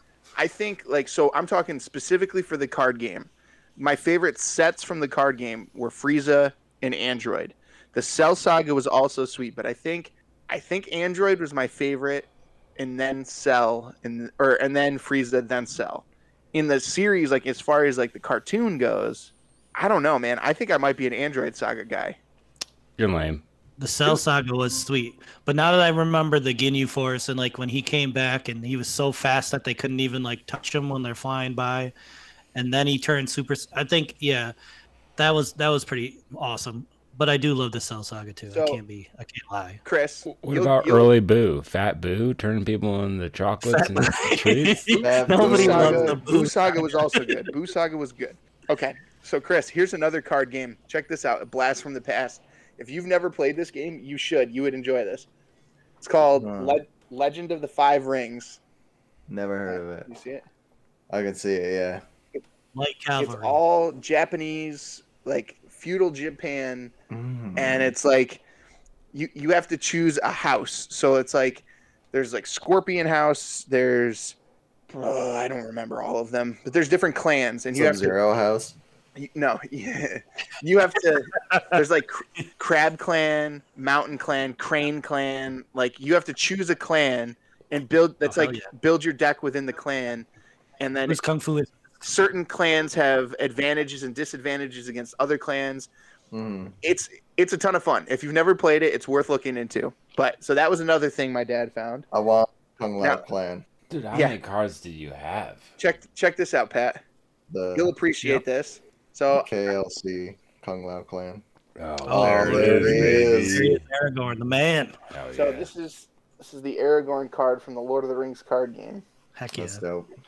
I think like so I'm talking specifically for the card game. My favorite sets from the card game were Frieza and Android. The Cell Saga was also sweet, but I think I think Android was my favorite and then Cell and or and then Frieza then Cell. In the series like as far as like the cartoon goes, I don't know, man. I think I might be an Android Saga guy. you're lame. The Cell Saga was sweet, but now that I remember the Ginyu Forest and like when he came back and he was so fast that they couldn't even like touch him when they're flying by, and then he turned super. I think yeah, that was that was pretty awesome. But I do love the Cell Saga too. I So- can't be I can't lie. Chris, What you'll- about you'll- early Boo, Fat Boo, turning people into chocolates and treats? Yeah, Nobody Boo loves Saga- the Boo Boo Saga was also good. Boo Saga was good. Okay, so Chris, here's another card game. Check this out: A Blast from the Past. If you've never played this game, you should. You would enjoy this. It's called Hmm. Le- Legend of the Five Rings. Never heard of it. You see it? I can see it. Yeah. Light It's Cavalry. all Japanese, like feudal Japan. Mm. and it's like you you have to choose a house. So it's like there's like Scorpion House, there's uh, I don't remember all of them, but there's different clans, and you have to Zero House. you, no, you have to. There's like Cr- Crab Clan, Mountain Clan, Crane Clan. Like you have to choose a clan and build. That's Oh, hell like yeah. build your deck within the clan, and then Who's Kung Fu is certain clans have advantages and disadvantages against other clans Mm. it's it's a ton of fun. If you've never played it, it's worth looking into. But so that was another thing my dad found. I want Kung Lao Now- Clan. Dude, how Yeah. many cards did you have? Check check this out, Pat. You'll The appreciate Yep. this. So KLC Kung Lao Clan. Oh, Oh, there it it is. baby. there he is, Aragorn, the man. Oh, so yeah. this is this is the Aragorn card from the Lord of the Rings card game. Heck yeah. That's dope.